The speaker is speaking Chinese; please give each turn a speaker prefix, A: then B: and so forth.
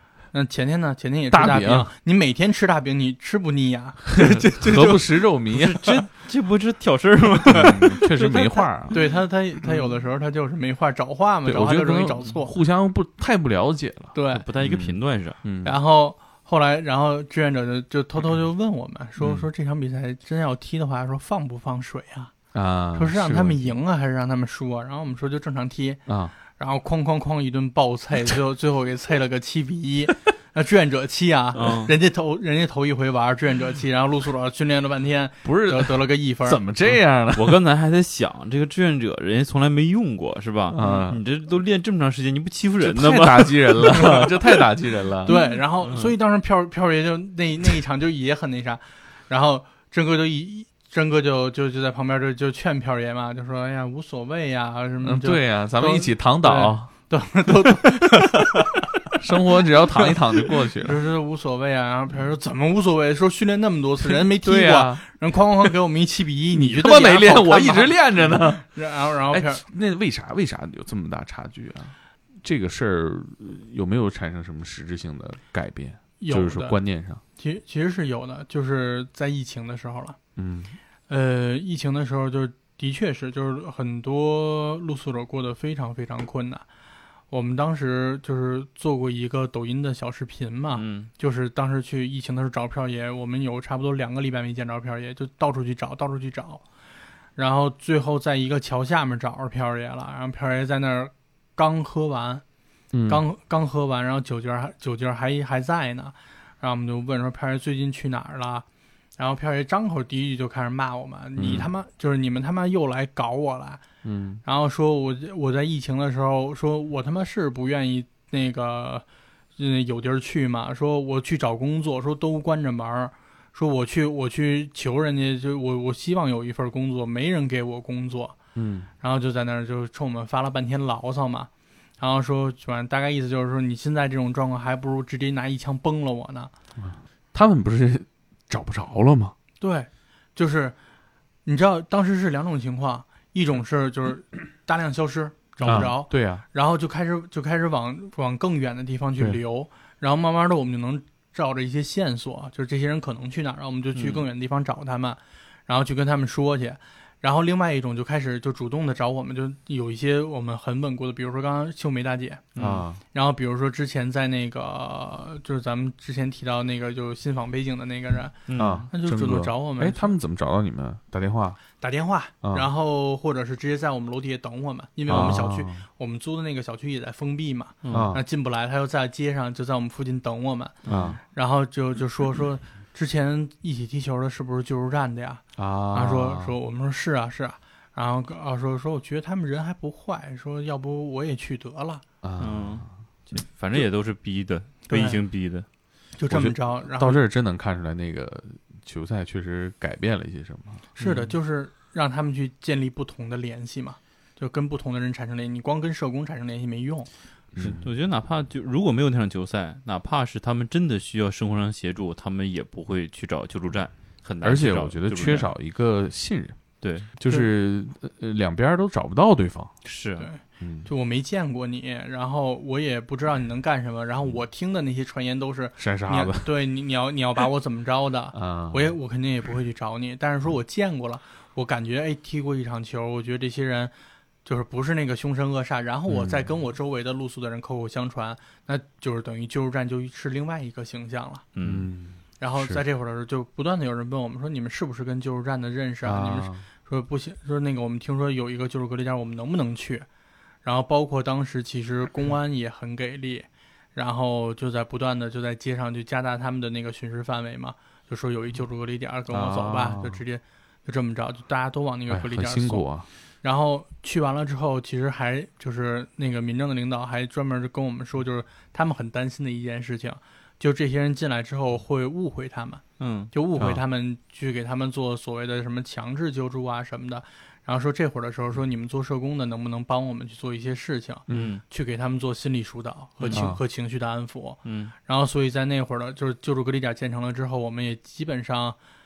A: 嗯，前天呢？前天也吃
B: 大
A: 大饼。
B: 饼
A: 你每天吃大饼，你吃不腻呀？
B: 何不食肉糜啊？
C: 这这不是挑事儿吗？
B: 嗯确实没话啊。
A: 对他，他他有的时候他就是没话找话嘛，
B: 对，
A: 找
B: 我
A: 话
B: 觉
A: 就
B: 得可
A: 容
B: 能
A: 易找错。
B: 互相不太 不了解了。
A: 对，
C: 不在一个频段上，
B: 嗯，
A: 然后后来，然后志愿者就就偷偷就问我们说
B: 嗯
A: 说这场比赛真要踢的话，说放不放水啊？
B: 啊，
A: 说是让他
B: 吧
A: 们赢啊，还是让他们输啊？然后我们说就正常踢。
B: 啊，
A: 然后哐哐哐一顿暴 菜，最后最后给菜了个七比一。那志愿者七啊，
C: 嗯
A: 人家头人家头一回玩志愿者七，然后陆宿长训练了半天，
B: 不是
A: 得得了个一分。
B: 怎么这样呢？
C: 我刚才还在想，这个志愿者人家从来没用过，是吧？
B: 啊
C: 你这都练这么长时间，你不欺负
B: 这
C: 人呢
B: 太
C: 吗？
B: 打击人了， 这太打击人了。
A: 对，然
B: 嗯
A: 后所以当时票票爷就那那一场就也很那啥，然后真哥就一真哥就就就在旁边就就劝票爷嘛，就说哎呀无所谓呀什么
B: 嗯，
A: 就
B: 对呀，咱们一起躺倒，
A: 都 都都
B: 生活只要躺一躺就过去了。
A: 就是无所谓啊。然后票爷说怎么无所谓？说训练那么多次，人家没踢过，
B: 对呀，
A: 然后哐哐哐给我们一七 比一，你觉
B: 他
A: 得
B: 妈没
A: 脸
B: 练，
A: 好看
B: 我一直
A: 吗。
B: 练着呢。
A: 然后然后
B: 哎
A: 票。，
B: 那为啥为啥有这么大差距啊？这个事儿呃有没有产生什么实质性的改变？
A: 有
B: 就是说
A: 的
B: 观念上，
A: 其实其实是有的，就是在疫情的时候了。
B: 嗯
A: 呃，疫情的时候就的确是，就是很多露宿者过得非常非常困难。我们当时就是做过一个抖音的小视频嘛，
C: 嗯
A: 就是当时去疫情的时候找票爷，我们有差不多两个礼拜没见着票爷，就到处去找，到处去找，然后最后在一个桥下面找着票爷了，然后票爷在那儿刚喝完，
B: 嗯，
A: 刚刚喝完，然后酒劲儿还酒劲儿还还在呢，然后我们就问说片儿最近去哪儿了，然后片儿张口第一句就开始骂我们，你他妈就是你们他妈又来搞我了，
B: 嗯
A: 然后说我我在疫情的时候说我他妈是不愿意那个嗯有地儿去嘛，说我去找工作，说都关着门儿。说我去，我去求人家，就我我希望有一份工作，没人给我工作，
B: 嗯
A: 然后就在那儿就冲我们发了半天牢骚嘛，然后说反正大概意思就是说你现在这种状况还不如直接拿一枪崩了我呢。
B: 他们不是找不着了吗？
A: 对，就是你知道当时是两种情况，一种是就是大量消失找不着，
B: 啊对呀，
A: 然后就开始就开始往往更远的地方去
B: 对
A: 流，然后慢慢的我们就能照着一些啊线索，就是这些人可能去哪儿，然后我们就去
C: 嗯
A: 更远的地方找他们，然后去跟他们说去。然后另外一种就开始就主动的找我们，就有一些我们很稳固的，比如说刚刚秀梅大姐，
B: 啊，
A: 然后比如说之前在那个就是咱们之前提到那个就信访北京的那个人，
C: 嗯
B: 啊
A: 他就
B: 真
A: 主动
B: 哥
A: 找我们，
B: 哎，他们怎么找到你们？打电话，
A: 打电话，
B: 啊
A: 然后或者是直接在我们楼底下等我们，因为我们小区、
B: 啊
A: 我们租的那个小区也在封闭嘛，
C: 嗯
B: 啊
A: 那进不来，他又在街上就在我们附近等我们，
B: 啊
A: 然后就就说说之前一起踢球的是不是救助站的呀？
B: 啊
A: 然后说说我们说是啊是啊，然后啊说说我觉得他们人还不坏，说要不我也去得了，
B: 啊，
C: 嗯，就反正也都是逼的，被
A: 对
C: 疫情逼的。
A: 就这么着。然
B: 到
A: 后
B: 这儿真能看出来，那个球赛确实改变了一些什么。
A: 是的，就是让他们去建立不同的联系嘛，就跟不同的人产生联系，你光跟社工产生联系没用。
C: 是
B: 嗯，
C: 我觉得哪怕就如果没有那场球赛，哪怕是他们真的需要生活上协助，他们也不会去找救助站，很难
B: 而
C: 去
B: 且
C: 找救助站。
B: 我觉得缺少一个信任，
C: 对
B: 就是呃呃两边都找不到对方。
C: 是
A: 对
B: 嗯，
A: 就我没见过你，然后我也不知道你能干什么，然后我听的那些传言都是
B: 筛
A: 你
B: 沙
A: 要
B: 子
A: 对你你要你要把我怎么着的，
B: 啊，
A: 我也我肯定也不会去找你，但是说我见过了，我感觉哎踢过一场球，我觉得这些人就是不是那个凶神恶煞，然后我再跟我周围的露宿的人口口相传，那就是等于救助站就是另外一个形象了。
C: 嗯
B: 嗯，
A: 然后
B: 是
A: 在这会儿的时候，就不断的有人问我们说，你们是不是跟救助站的认识啊？你们是说不行，说那个我们听说有一个救助隔离点，我们能不能去？然后包括当时其实 公安也很给力，然后就在不断的就在街上就加大他们的那个巡视范围嘛，就说有一救助隔离点，跟我走吧，
B: 啊
A: 就直接就这么着，就大家都往那个
B: 哎
A: 隔离
B: 很
A: 点
B: 辛苦
A: 送。
B: 啊，
A: 然后去完了之后，其实还就是那个民政的领导还专门跟我们说，就是他们很担心的一件事情，就这些人进来之后会误会他们。
C: 嗯
A: 就误
B: 啊
A: 会他们去给他们做所谓的什么强制救助啊什么的，然后说这会儿的时候说你们做社工的能不能帮我们去做一些事情，
C: 嗯
A: 去给他们做心理疏导和
B: 嗯
A: 情、
B: 啊
A: 和情绪的安抚。
C: 嗯
A: 然后所以在那会儿的就是救助隔离点建成了之后，我们也基本上